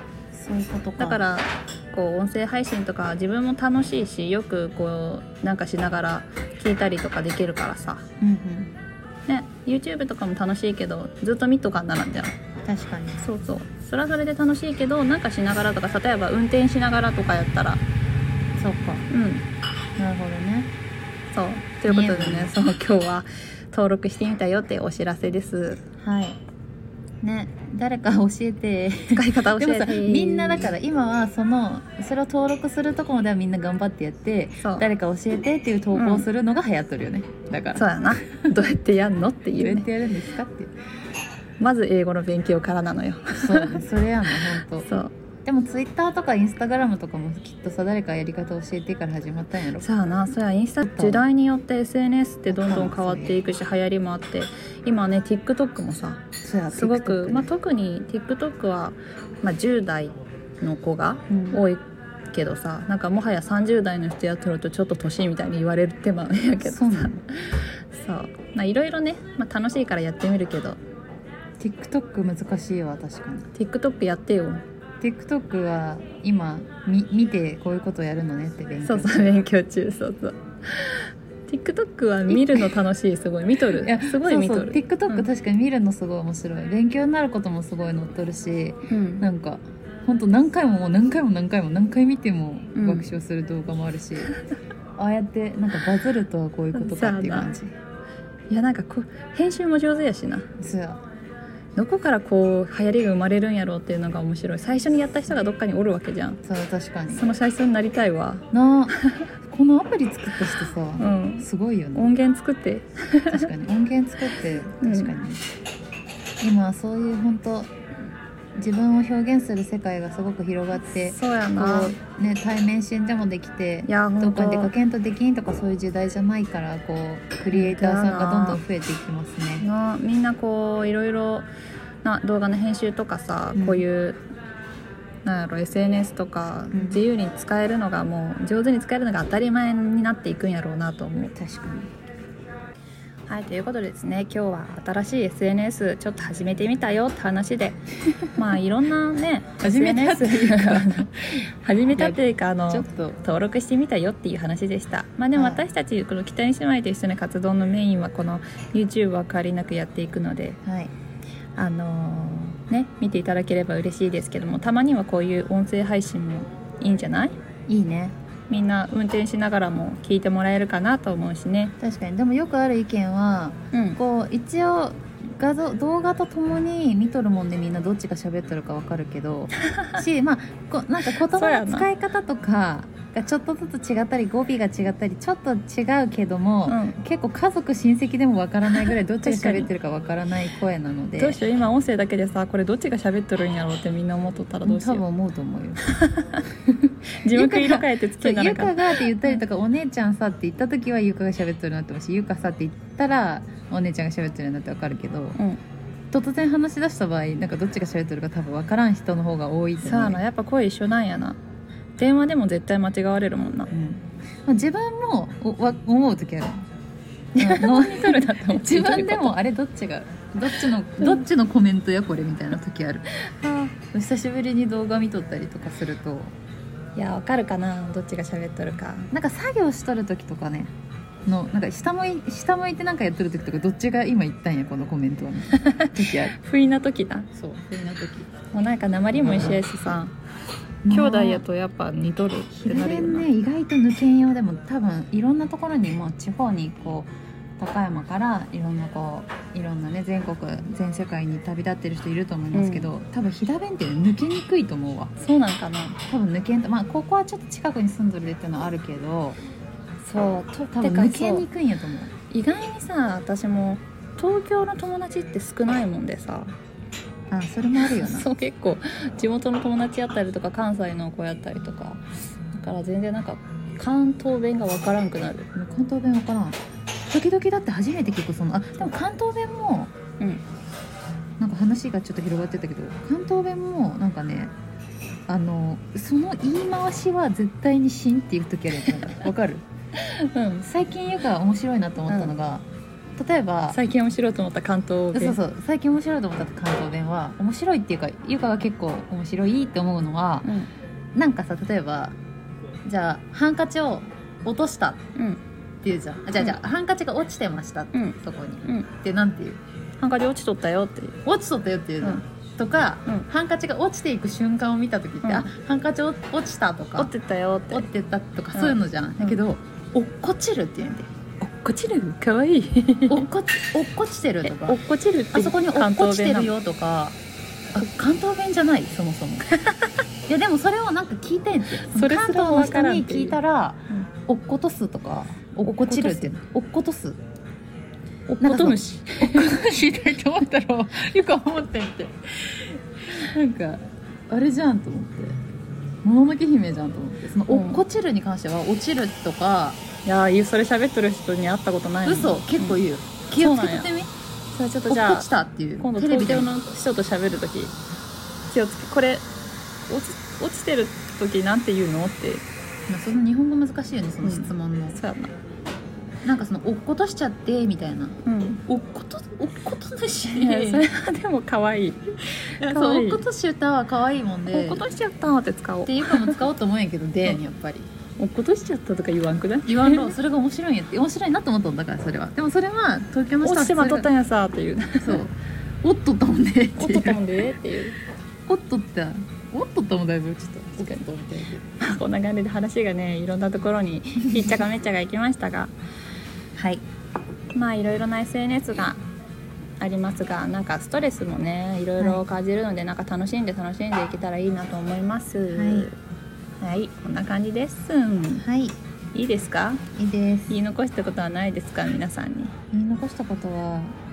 そういうことかだからこう音声配信とか自分も楽しいしよくこうなんかしながら聞いたりとかできるからさ、うんうんね、YouTube とかも楽しいけどずっと見とかんならんじゃん確かにそうそうそれはそれで楽しいけどなんかしながらとか例えば運転しながらとかやったらそうかうんなるほどねそうということで見えなねいそう今日は登録してみたよってお知らせですはいね誰か教えて使い方教でもえさてみんなだから今はそのそれを登録するとこまではみんな頑張ってやってそう誰か教えてっていう投稿をするのが流行っとるよね、だからそうやなどうやってやんのってどいううやっねてやるんですかっていうまず英語の勉強からなのよそうねそれやんの本そう当でもツイッターとかインスタグラムとかもきっとさ誰かやり方教えてから始まったんやろそうやなそうやインスタ時代によって SNS ってどんどん変わっていくし流行りもあって今ね TikTok もさそうやすごく、まあ、と、特に TikTok は、まあ、10代の子がうん多いけどさなんかもはや30代の人やってるとちょっと年みたいに言われる手間やけどそさうなのそうまあいろいろね、まあ、楽しいからやってみるけど TikTok 難しいわ確かに TikTok やってよ TikTok は今み見てこういうことやるのねって勉強そうそう勉強中そうそう TikTok は見るの楽しいすごい見とるいやすごい見とるそうそう TikTok、うん確かに見るのすごい面白い勉強になることもすごい載っとるしうんなんか本当何回ももう何回も何回も何回見てもうん学習する動画もあるし、ああやってなんかバズるとはこういうことかっていう感じいやなんかこう編集も上手やしなそうやどこからこう流行りが生まれるんやろうっていうのが面白い最初にやった人がどっかにおるわけじゃんそう確かにその最初になりたいわなあこのアプリ作った人さう、んすごいよね音源作って確かに音源作ってうん確かに、今そういう本当自分を表現する世界がすごく広がってそうやこ、ないうね、対面しんでもできてやど本っか当に出かけんとできんとかそういう時代じゃないからこうクリエイターさんがどんどん増えていきますね。なみんなこういろいろな動画の編集とかさ、うんこういうなんやろ SNS とかうん自由に使えるのがもう上手に使えるのが当たり前になっていくんやろうなと思う。確かにはいということでですね今日は新しい SNS ちょっと始めてみたよって話 でまあいろんなね始めたっていうか SNS 始めたっていうかあちのょっと登録してみたよっていう話でしたまあでもはい私たちこの北に姉妹と一緒の活動のメインはこの YouTube は変わりなくやっていくのではいあのーね見ていただければ嬉しいですけどもたまにはこういう音声配信もいいんじゃないいいねみんな運転しながらも聞いてもらえるかなと思うしね確かにでもよくある意見はうんこう一応画像動画とともに見とるもんでみんなどっちが喋っとるかわかるけどしまあこなんか言そう葉やのな使い方とかがちょっとずつ違ったり語尾が違ったりちょっと違うけども、うん結構家族親戚でもわからないぐらいどっちが喋ってるかわからない声なのでどうしよう今音声だけでさこれどっちが喋っとるんやろうってみんな思っとったらどうし多分よ思うと思うよ。う字幕色変えてつそけうなゆらかかっがって言ったりとか、お姉ちゃんさって言った時はゆかが喋っとるなって思うしゆかさって言ったらお姉ちゃんが喋っとるなってわかるけど、たうん突然話し出した場合なんかどっちが喋ってるか多分分からん人の方が多いそとうや思うなやっぱ声一緒なんやな電話でも絶対間違われるもんなうんまあ、自分もおわ思う時あるあ の見とるだと思って自分でもあれどっちがどっちのどっちのコメントやこれみたいな時ある久しぶりに動画見とったりとかするといやわかるかなどっちが喋っとるかなんか作業しとる時とかねのなんか下向い下向いてなんかやっとる時とかどっちが今言ったんやこのコメ ントはみたいな時ある不意な時だそう不意な時もうなんか鉛も一緒やしさ兄弟やとやっぱ似とるってなるよ左な、ね意外と抜けんようでも多分いろんなところにもう地方にこう高山からいろんなこういろんなね全国全世界に旅立ってる人いると思いますけど、多分飛騨弁って抜けにくいと思うわそうなんかな多分抜けんとまあここはちょっと近くに住んどるでっていうのはあるけどそうと多て分か抜けそうにくいんやと思う意外にさ私も東京の友達って少ないもんでさあそれもあるよなそう結構地元の友達やったりとか関西の子やったりとかだから全然なんか関東弁がわからんくなるもう関東弁わからん時々だって初めて聞くそのあでも関東弁も、うんなんか話がちょっと広がってたけど関東弁もなんかねあのその言い回しは絶対に「しん」っていう時あるやつなんかわかるうん最近ゆか面白いなと思ったのが、例えば最近面白いと思った関東そう弁そう最近面白いと思った関東弁は面白いっていうかゆかが結構面白いって思うのはうんなんかさ例えばじゃあハンカチを落としたってうん言うじゃんあじゃあじゃあハンカチが落ちてましたうんそこにうんってなんていうハンカチ落ちとったよっていう落ちとったよっていうじゃん、うんとか、うんハンカチが落ちていく瞬間を見た時っうて、んあハンカチ落ちたと落かちてたよって落ちてたとかそういうのじゃん、んだけど落っこちるって言うんで落っこちるかわいい 落っこち落っこちてるとか落っこちるってあそこに落っこちてるよよとかあ関東弁じゃないそ もそもいやでもそれをなんか聞いてんですよそれ関す東らのわ人からんにっていう聞いたら落っことすとか落っこちるっていうの落っことす落っこと虫知りたいと思ったらよく思ってんってなんかあれじゃんと思ってもののけ姫じゃんと思ってそのうん落っこちるに関しては落ちるとか、いやーそれ喋っとる人に会ったことないもん嘘結構うん言う、気をつけそうなてんみそれちょっとじ落っゃこあちたっていう今度テレビ東で京もの人と喋るとき気をつけこれ落ち落ちてるときなんて言うのってまあその日本語難しいよねその質問の、そうやななんかその落っことしちゃってみたいなうん落っこと落っことだしいや それはでも可愛い可そう愛落いっことし歌は可愛いもんで落っことしちゃったって使おうっていうかも使おうと思うんやけどでやっぱり落っことしちゃったとか言わんくない言わ んろそれが面白いんやって面白いなと思ったんだからそれはでもそれは東京の落人はちてまとったんんやさーっていうそうおっとったもんねっていう落っとったもんでっていうおっとったおっとったもんだいぶちょっとおっとったみたいなまあ こんな感じで話がねいろんなところにひっちゃかめっちゃが行きましたがはいまあいろいろな SNS がありますがなんかストレスもねいろいろ感じるので、なんか楽しんで楽しんでいけたらいいなと思いますはい、こんな感じですはいいいいですかいです言い残したことはないですか皆さんに言い残したことは